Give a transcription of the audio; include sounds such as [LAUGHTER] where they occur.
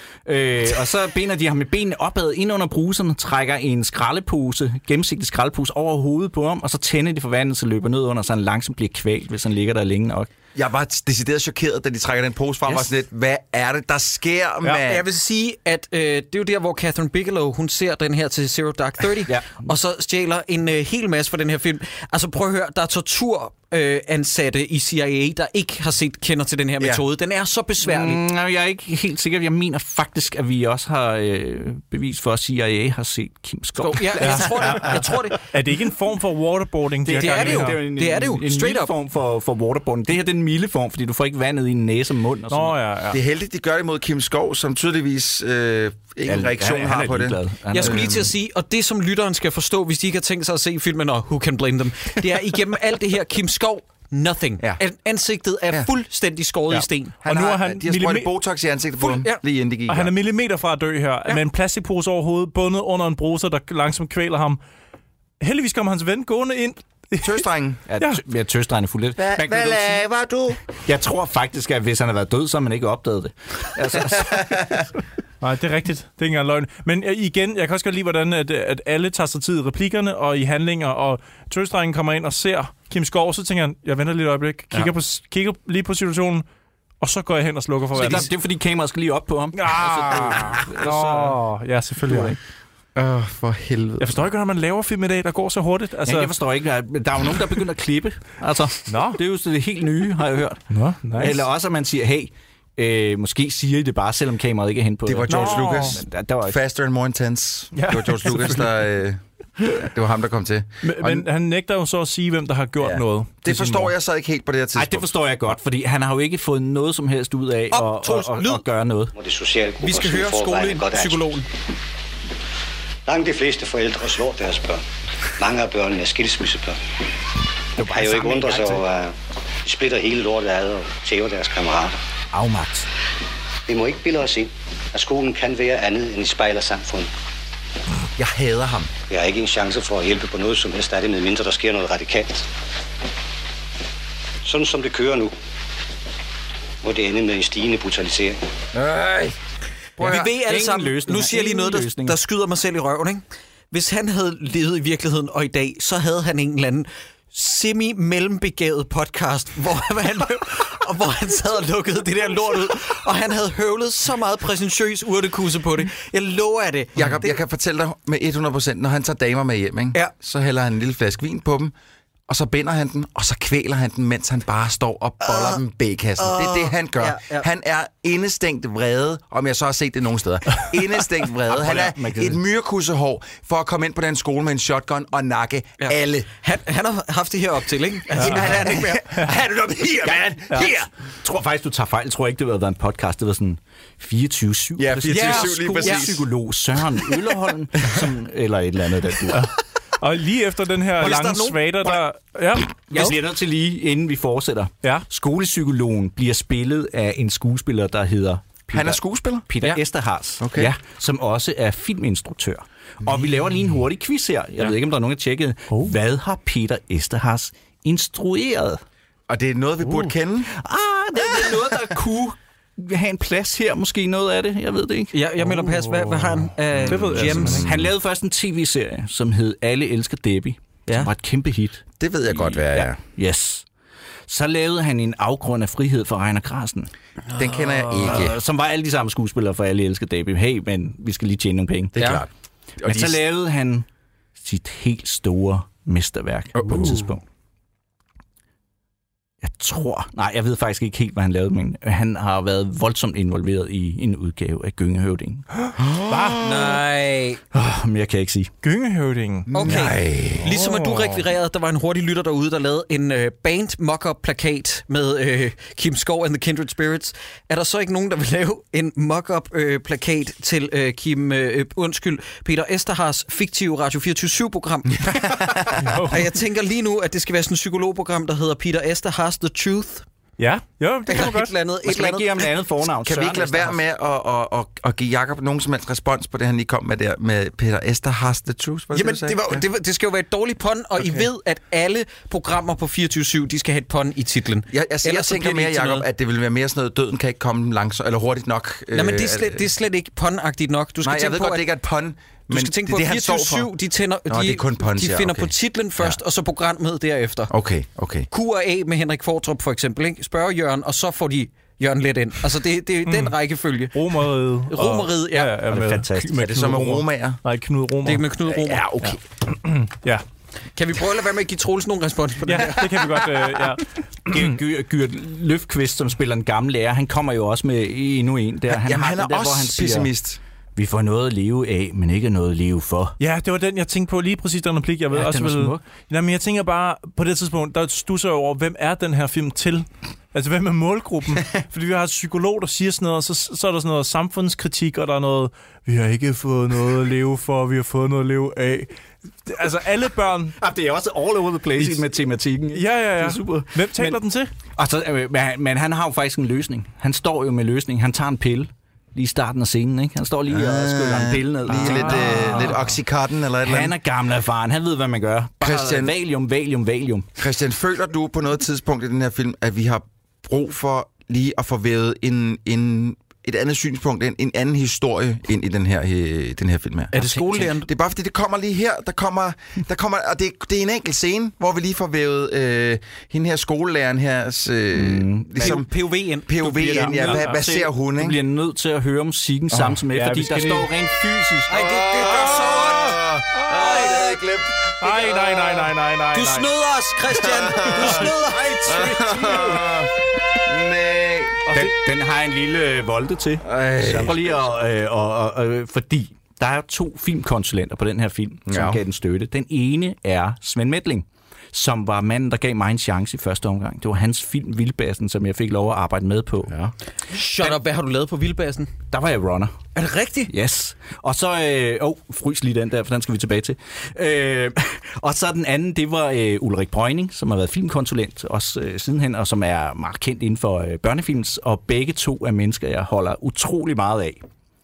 Øh, og så binder de ham med benene opad ind under bruserne, trækker en skraldepose, gennemsigtig skraldepose over hovedet på ham, og så tænder de for vandet, så løber ned under, så han langsomt bliver kvalt, hvis han ligger der længe nok. Jeg var decideret chokeret, da de trækker den pose frem yes. og sådan lidt, hvad er det, der sker, ja. mand? Jeg vil sige, at øh, det er jo der, hvor Catherine Bigelow, hun ser den her til Zero Dark Thirty, ja. og så stjæler en øh, hel masse fra den her film. Altså prøv at høre, der er tortur øh, ansatte i CIA, der ikke har set kender til den her Ja. metode. Den er så besværlig. Mm, nej, jeg er ikke helt sikker. Jeg mener faktisk, at vi også har øh, bevis for, at CIA har set Kim Skov. Skov, ja, jeg tror det. Jeg tror det. Er det ikke en form for waterboarding? de Det- har det er gang i det jo. her? Det er det jo. En, en Straight mild up. form for, for waterboarding. Det her det er en milde form, fordi du får ikke vandet i næse og mund. Og sådan noget. Det er heldigt, de gør det mod Kim Skov, som tydeligvis øh, ingen Ja, reaktion han er- han har er på ligeglad. det. Han Jeg skulle lige til at sige, og det som lytteren skal forstå, hvis de ikke har tænkt sig at se filmen, og who can blame them, det er igennem alt det her Kim Skov, nothing. Ja. Ansigtet er ja. fuldstændig skåret ja. i sten. Han og nu har, han de har sprøjtet Botox i ansigtet på ham, ja. lige inden de gik. Og han i er gang. millimeter fra at dø her, ja. med en plastikpose over hovedet, bundet under en bruser, der langsomt kvæler ham. Heldigvis kommer hans ven gående ind. Tøstdrengen. Ja, tø- ja tøstdrengen er fuld lidt. Man kan jo sige- laver du? Jeg tror faktisk, at hvis han havde været død, så havde man ikke opdaget det. [LAUGHS] Altså, Nej, det er rigtigt. Det er ikke engang løgn. Men øh, igen, jeg kan også godt lide, hvordan at, øh, at alle tager sig tid i replikkerne og i handlinger, og tøstdrengen kommer ind og ser Kim Skov, så tænker han, jeg venter lige et øjeblik, kigger, ja. på, s- kigger lige på situationen, og så går jeg hen og slukker for det, er vandet. klart, det er fordi kameraet skal lige op på ham. Ah. Ah, Nå, ja, selvfølgelig. Åh, oh, for helvede. Jeg forstår ikke, hvordan man laver film i dag, der går så hurtigt. Altså, jeg forstår ikke, at der er jo nogen, der begynder at klippe. Altså, Nå. Det er jo så det helt nye, har jeg hørt. Nå, nice. Eller også, at man siger, hey, øh, måske siger I det bare, selvom kameraet ikke er hen på Det var George Nå. Lucas. Men Der, der var ikke. Faster and more intense. Ja, Ja, det var George Lucas, der... Øh, det var ham, der kom til. Men, Og men han nægter jo så at sige, hvem der har gjort ja. noget. det forstår jeg så ikke helt på det her Ej, tidspunkt. det forstår jeg godt, fordi han har jo ikke fået noget som helst ud af at, Op, Troels, at, at, lyd. at gøre noget. Og de sociale grupper, Vi skal som i høre forvejen er godt anskuet. skolepsykologen. Langt de fleste forældre slår deres børn. Mange af børnene er skilsmissebørn. Det har jo ikke undret sig over, at de splitter hele lortet ad og tæver deres kammerater. Afmagt. Vi må ikke bilde os ind, at skolen kan være andet end et spejler samfund. Jeg hader ham. Vi har ikke en chance for at hjælpe på noget som helst af det, medmindre der sker noget radikalt. Sådan som det kører nu, må det ende med en stigende brutalisering. Nej. Vi ved alle Ingen sammen, løsninger. nu siger jeg lige noget, Ingen der, løsninger. der skyder mig selv i røven. Ikke? Hvis han havde levet i virkeligheden, og i dag, så havde han en eller anden semi-mellembegavet podcast, [LAUGHS] hvor han, og hvor han sad og lukkede det der lort ud, og han havde høvlet så meget præsentøs urtekusse på det. Jeg lover af det. Jakob, jeg kan fortælle dig med 100%, når han tager damer med hjem, ikke? Ja. så hælder han en lille flaske vin på dem, og så binder han den, og så kvæler han den, mens han bare står og boller uh, dem i bækassen. Uh, det er det, han gør. Ja, Ja, ja. ja. Han er indestængt vrede, om jeg så har set det nogle [LAUGHS] steder. Indestængt vrede. Han er Man kan- et myrekussehår for at komme ind på den skole med en shotgun og nakke ja. alle. Han, han har haft det her op til, ikke? Altså, ja. han er det ikke mere. Her er du dem her, mand! Ja. Her! Jeg tror faktisk, du tager fejl. Jeg tror ikke, det havde været en podcast. Det var sådan 24-7. Ja, 24/7 lige præcis. Psykolog Søren Øllerholm, som, eller et eller andet, der du Og lige efter den her Prøv lige at lange starte nu. svater, der... Ja, Jeg bliver nødt til lige, inden vi fortsætter. Ja. Skolepsykologen bliver spillet af en skuespiller, der hedder Peter, Han er skuespiller? Peter ja. Esterhars, okay. ja, som også er filminstruktør. Og vi laver lige en hurtig quiz her. Jeg ja. ved ikke, om der er nogen, der har tjekket. Oh. Hvad har Peter Esterhars instrueret? Og det er noget, vi burde kende. Ah, det er noget, der [LAUGHS] kunne have en plads her. Måske noget af det. Jeg ved det ikke. Jeg, jeg melder pas. Hvad, hvad har han? Uh, det ved James. Han lavede først en tv-serie, som hed Alle elsker Debbie, ja. Ja. som var et kæmpe hit. Det ved jeg godt, hvad jeg er. Yes. Så lavede han en afgrund af frihed for Reiner Grasen, Den kender jeg ikke. yeah. som var alle de samme skuespillere for Alle elsker Debbie. Hey, men vi skal lige tjene nogle penge. Det er ja. klart. Og Men de- så lavede han sit helt store mesterværk Uh-huh. uh. på et tidspunkt. Jeg tror... Nej, jeg ved faktisk ikke helt, hvad han lavede, men han har været voldsomt involveret i en udgave af Gyngehøvdingen. Nej. Ah. Oh, men jeg kan ikke sige. gyngehøvdingen. Okay. Ej. Ligesom at du rekvirerede, der var en hurtig lytter derude, der lavede en øh, band mock-up plakat med øh, Kim Skov and the Kindred Spirits. Er der så ikke nogen, der vil lave en mock-up øh, plakat til øh, Kim, øh, undskyld, Peter Esterhars fiktive Radio [LAUGHS] 24-7-program? Og jeg tænker lige nu, at det skal være sådan et psykologprogram, der hedder Peter Esterhars The Truth. Ja, jo, det kan Eller du et godt. eller andet. Man Et skal eller ikke give andet. ham et andet [LAUGHS] fornavn. Kan vi ikke lade være med at, at, at, at give Jakob nogen som helst respons på det, han lige kom med der med Peter Esterhars The Truth? Var Jamen, du sagde? det, var, Ja. det, var, det skal jo være et dårligt pun, og I ved, at alle programmer på 24-7, de skal have et pun i titlen. Jeg, altså, jeg Ellers så tænker bliver mere, det ikke til Jacob, noget. at det ville være mere sådan noget, døden kan ikke komme langsomt, eller hurtigt nok. Nej, men det er øh, slet, det er slet ikke pun nok. Du skal Nej, jeg tænke ved på, godt, at det ikke er et pun, Du skal tænke på, at 24-7, de, tænder, Nå, de, det er kun Pontia, de finder okay. på titlen først, ja. og så programmet derefter. Okay, okay. Q og A med Henrik Fortrup for eksempel. Ikke? Spørger Jørgen, og så får de Jørgen lidt ind. Altså, det, det er mm. den rækkefølge. Romeriet. Romeriet, ja. ja, ja Og det er fantastisk. Er det så med romaer? Nej, Knud Romer. Det er med Knud Romer. Ja, okay. Ja. Kan vi prøve at lade være med at give Troels nogen respons på det Ja, her? det kan vi godt, øh, ja. Gyr, Gyr Løfqvist, som spiller en gammel lærer, han kommer jo også med endnu en der. Han, jamen, har han den er der, også hvor han siger, pessimist. Vi får noget at leve af, men ikke noget at leve for. Ja, det var den, jeg tænkte på lige præcis den replik, jeg ved Ja, også. den var vel- smuk. Nej, men jeg tænker bare, på det tidspunkt, der stusser jeg over, hvem er den her film til? Altså, hvem er [LAUGHS] målgruppen? Fordi vi har en psykolog, der siger sådan noget, og så, så er der sådan noget samfundskritik, og der er noget, vi har ikke fået noget at leve for, vi har fået noget at leve af. Det- Altså, alle børn... Ah, det er også all over the place i matematikken. ikke? Ja, ja, ja. Det er super. Hvem taler den til? Og så, øh, men, han- men han har jo faktisk en løsning. Han står jo med løsningen. Han tager en pille lige i starten af scenen. Ikke? Han står lige og skyller en pille ned. Ah. Ah. Lige lidt, øh, lidt oxycotton eller et eller Han andet. er gammel erfaren. Han ved, hvad man gør. Bare Christian- Valium, valium, valium. Christian, føler du på noget tidspunkt i den her film, at vi har brug for lige at få vævet en, en, et andet synspunkt, en, en anden historie ind i den her, øh, den her film her? Er det skolelæreren? Det er bare fordi, det kommer lige her. Der kommer, der kommer, og det, det er en enkelt scene, hvor vi lige får vævet øh, hende her skolelæreren her, øh, mm. ligesom POV ind. POV ind. Ja, hvad, hvad ser hun, Du ikke? bliver nødt til at høre om musikken oh, samtidig med, ja, ja, vi fordi skal der lige- står rent fysisk. Ej, det, det gør så ondt. Ej, det havde jeg glemt. Nej, nej, nej, nej, nej, nej. Du nej. snød os, Christian. Du snød os. Nej. Den, den har en lille øh, volte til. Ej. Så prøv lige at... Øh, og, og, øh, fordi der er to filmkonsulenter på den her film, som Ja. gav den støtte. Den ene er Svend Medling, som var manden, der gav mig en chance i første omgang. Det var hans film Vildbassen, som jeg fik lov at arbejde med på. Ja. Shut up, hvad har du lavet på Vildbassen? Der var jeg runner. Er det rigtigt? Yes. Og så... Åh, øh, oh, frys lige den der, for den skal vi tilbage til. Øh, [LAUGHS] og så den anden, det var øh, Ulrik Brøgning, som har været filmkonsulent også øh, sidenhen, og som er meget kendt inden for øh, børnefilms. Og begge to er mennesker, jeg holder utrolig meget af.